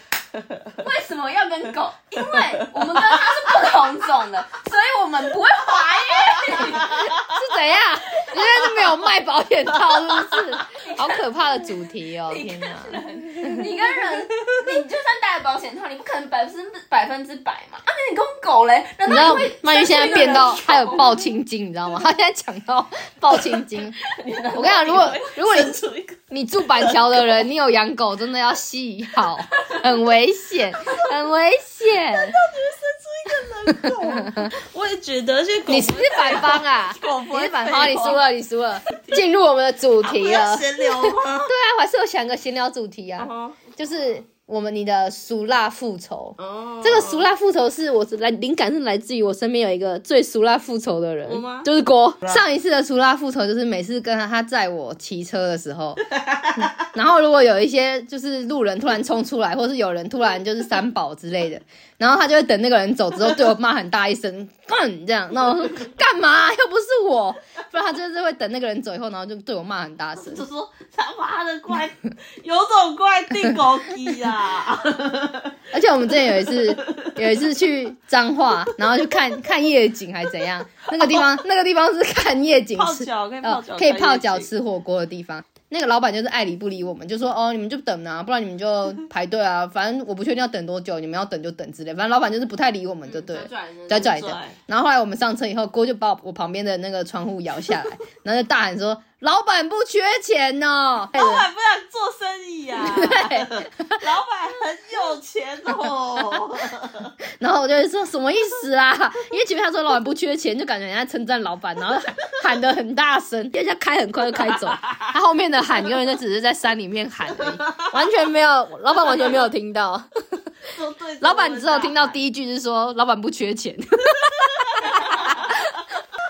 为什么要跟狗？因为我们跟它是不同种的，所以我们不会怀孕。是怎样？人家是没有卖保险套，是不 是？好可怕的主题哦！天哪，你跟人，你就算戴了保险套，你不可能百分之百分之百嘛。啊，那你跟狗嘞？难你知道道你会曼玉现在变到还还有抱青筋，你知道吗？她现在讲到抱青筋。我跟你讲，如果如果你出一个你住板桥的人，你有养狗，真的要系好，很危险，很危险。狗，啊我也觉得，而且狗你是反方啊？狗不你会是反废方，话你输了，你输了。进入我们的主不 题要了。 闲聊吗？对啊，我还是有想个闲聊主题啊，哦就是。我们你的俗辣复仇。哦，这个俗辣复仇是我来灵感是来自于我身边有一个最俗辣复仇的人我吗，就是郭。上一次的俗辣复仇就是每次跟他他载我骑车的时候，嗯然后如果有一些就是路人突然冲出来，或是有人突然就是三宝之类的，然后他就会等那个人走之后对我骂很大一声“干”这样，然后我说干嘛又不是我，不然他就是会等那个人走以后，然后就对我骂很大声。就说他妈的怪， 有种怪定狗啊机呀！而且我们之前有一 次，有一次去彰化，然后去看看夜景还是怎样，那个地方那个地方是看夜景哦泡吃，脚可以泡哦脚，可以泡看脚夜景。吃火锅的地方。那个老板就是爱理不理我们，就说哦你们就等啊，不然你们就排队 啊，反正我不确定要等多久，你们要等就等之类，反正老板就是不太理我们，就对了。拽拽的嗯拽。然后后来我们上车以后，郭就把我旁边的那个窗户摇下来，然后就大喊说：“老板不缺钱哦！”老板不想做生意呀、哦对老板很有钱哦。然后我就会说什么意思啊？ 因为前面他说老板不缺钱，就感觉人家称赞老板，然后喊喊得很大声，人家开很快就开走。他后面的喊永远就只是在山里面喊而已，完全没有老板完全没有听到。做对啊老板只有听到第一句是说老板不缺 钱。